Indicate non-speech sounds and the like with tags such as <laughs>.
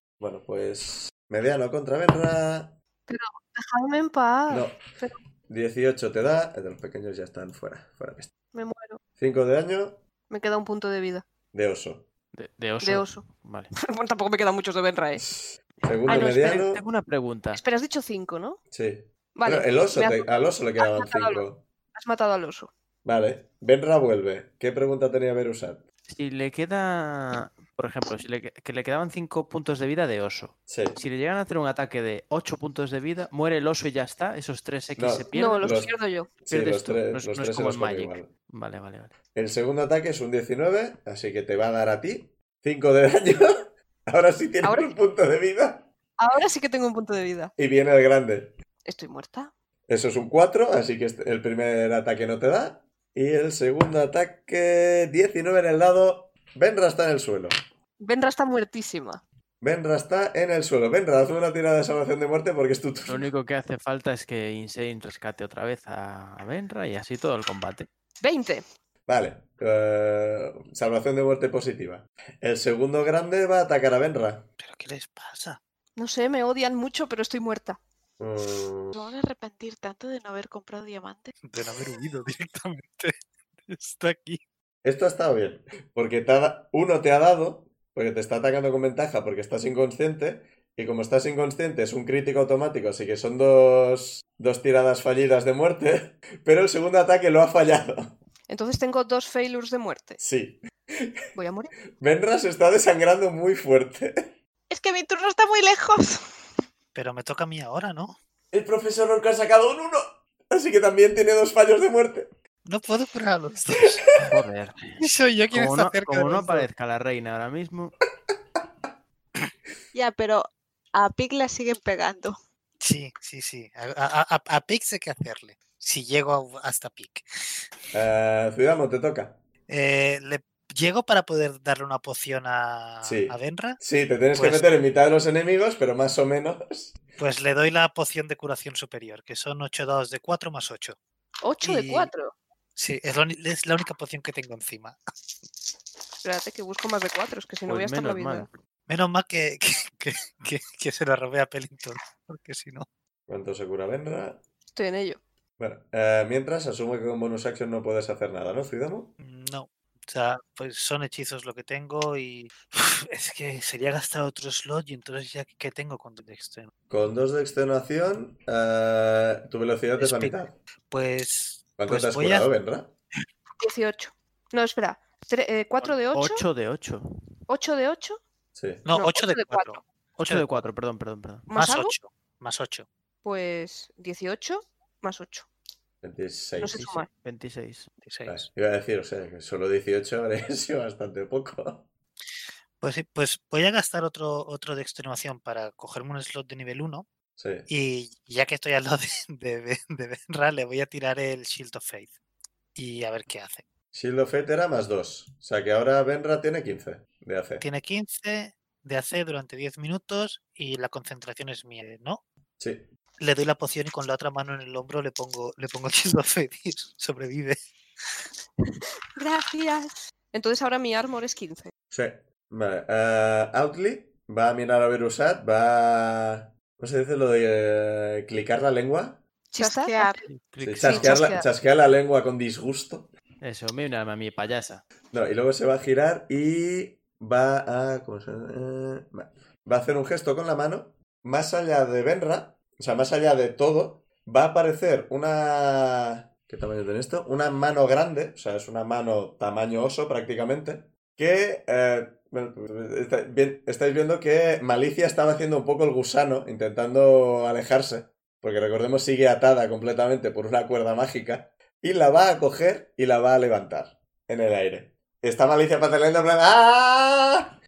bueno, pues... Mediano contra Benra. Dejadme en paz. No. 18 te da. eh, Los pequeños ya están fuera. fuera de pista. Me muero. 5 de daño Me queda un punto de vida. de oso. De, de oso. De oso. <laughs> Vale. Bueno, tampoco me quedan muchos de Benrae. Segundo Ah, no, espera, mediano. Tengo una pregunta. Espera, has dicho cinco, ¿no? Sí. Vale. Pero el oso, me has- te- al oso le quedaban matado al 5. Has matado al oso. Vale. Benra vuelve. ¿Qué pregunta tenía Berusat? Si le queda, por ejemplo, si le, que- que le quedaban 5 puntos de vida de oso. Sí. Si le llegan a hacer un ataque de 8 puntos de vida, muere el oso y ya está. Esos 3 X No. se pierden. No, los, Los- pierdo yo. Sí, Pierdes los tú, tres, no es- los no es tres se como los en come Magic. igual. Vale, vale, vale. El segundo ataque es un 19, así que te va a dar a ti 5 de daño. <laughs> Ahora sí tienes Ahora- un punto de vida. Ahora sí que tengo un punto de vida. Y viene el grande. Estoy muerta. Eso es un 4, así que este- el primer ataque no te da. Y el segundo ataque, 19 en el lado. Benra está en el suelo. Benra está muertísima. Benra está en el suelo. Benra, haz una tirada de salvación de muerte porque es tu Lo turno. único que hace falta es que Insane rescate otra vez a a Benra y así todo <laughs> el combate. 20. Vale. eh, salvación de muerte positiva. El segundo grande va a atacar a Benra. ¿Pero qué les pasa? No sé, me odian mucho, pero estoy muerta. Mm, ¿Se van a arrepentir tanto de no haber comprado diamantes? De no haber huido <laughs> directamente. Está aquí. Esto ha estado bien. Porque te ha da- uno te ha dado, porque te está atacando con ventaja, porque estás inconsciente. Y como estás inconsciente, es un crítico automático, así que son dos, dos tiradas fallidas de muerte. <laughs> Pero el segundo ataque lo ha fallado. <laughs> Entonces tengo dos failures de muerte. Sí. Voy a morir. Benra se está desangrando muy fuerte. <laughs> Es que mi turno está muy lejos. Pero me toca a mí ahora, ¿no? El profesor Orca ha sacado un 1. Así que también tiene dos fallos de muerte. No puedo curar a los dos. <laughs> Joder. Y soy yo quien Como está no, cerca como de no los dos. aparezca la reina ahora mismo, <laughs> Ya, pero a Pig la siguen pegando. Sí, sí, sí. A, a, a- a Pic sé qué hacerle. Si llego a- hasta Pic. Eh, Zuidamo, te toca. Eh, ¿le llego para poder darle una poción a, Sí. a Benra? Sí, te tienes Pues- que meter en mitad de los enemigos, pero más o menos. Pues le doy la poción de curación superior, que son 8 dados de 4 más 8. 8 de Y- 4. Sí, es, la uni- es la única poción que tengo encima. Espérate que busco más de 4, es que si no voy a pues estar la menos vida. mal. Menos mal que, que, <laughs> que- que- que se la robé a Pellington, porque si no. ¿Cuánto se cura Benra? Estoy en ello. Bueno, eh, mientras asumo que con bonus action no puedes hacer nada, ¿no, Zuidamo? No. O sea, pues son hechizos lo que tengo y es que sería gastar otro slot y entonces ya que tengo con el externo. Con dos de extenuación, eh, tu velocidad es la Espera. mitad. Pues, ¿Cuánto pues te has voy a curado, Benra? 18. No, espera. 4 de 8. 8 de 8. 8 de 8. Sí. No, No, 8 ocho de de 4. cuatro. 8 de 4, perdón, perdón, perdón. ¿Más, Más algo? 8. Más 8. Pues 18 más 8. 26. No sé Sí, sí, sumar. 26. Vale, Ah, iba a decir, o sea, que solo <laughs> 18 habría sido bastante poco. Pues, sí, pues voy a gastar otro, otro de extenuación para cogerme un slot de nivel 1 Sí. y ya que estoy al lado de, <laughs> de, Ben- de Benra le voy a tirar el Shield of Faith y a ver qué hace. Shield of Fate era más 2. O sea que ahora Benra tiene 15 de AC. Tiene 15 de AC durante 10 minutos y la concentración es mía, ¿no? Sí. Le doy la poción y con la otra mano en el hombro le pongo, le pongo <laughs> el Shield of Faith y sobrevive. Gracias. Entonces ahora mi armor es 15. Sí. Vale. eh, Outly va a mirar a Verusat, va a... ¿Cómo se dice lo de eh, clicar la lengua? ¿Chastar? Chasquear. Sí, Clic, chasquear, la- chasquear. chasquear la lengua con disgusto. Eso, mira, a mi payasa. No, y luego se va a girar y va a. ¿cómo se llama? Eh, va- Va a hacer un gesto con la mano. Más allá de Benra, o sea, más allá de todo, va a aparecer una. ¿Qué tamaño tiene esto? Una mano grande, o sea, es una mano tamaño oso prácticamente. Que. eh, bueno, está- bien- estáis viendo que Malicia estaba haciendo un poco el gusano, intentando alejarse. Porque recordemos, sigue atada completamente por una cuerda mágica. Y la va a coger y la va a levantar en el aire. Está Malicia Paternal en plan, ¡ah!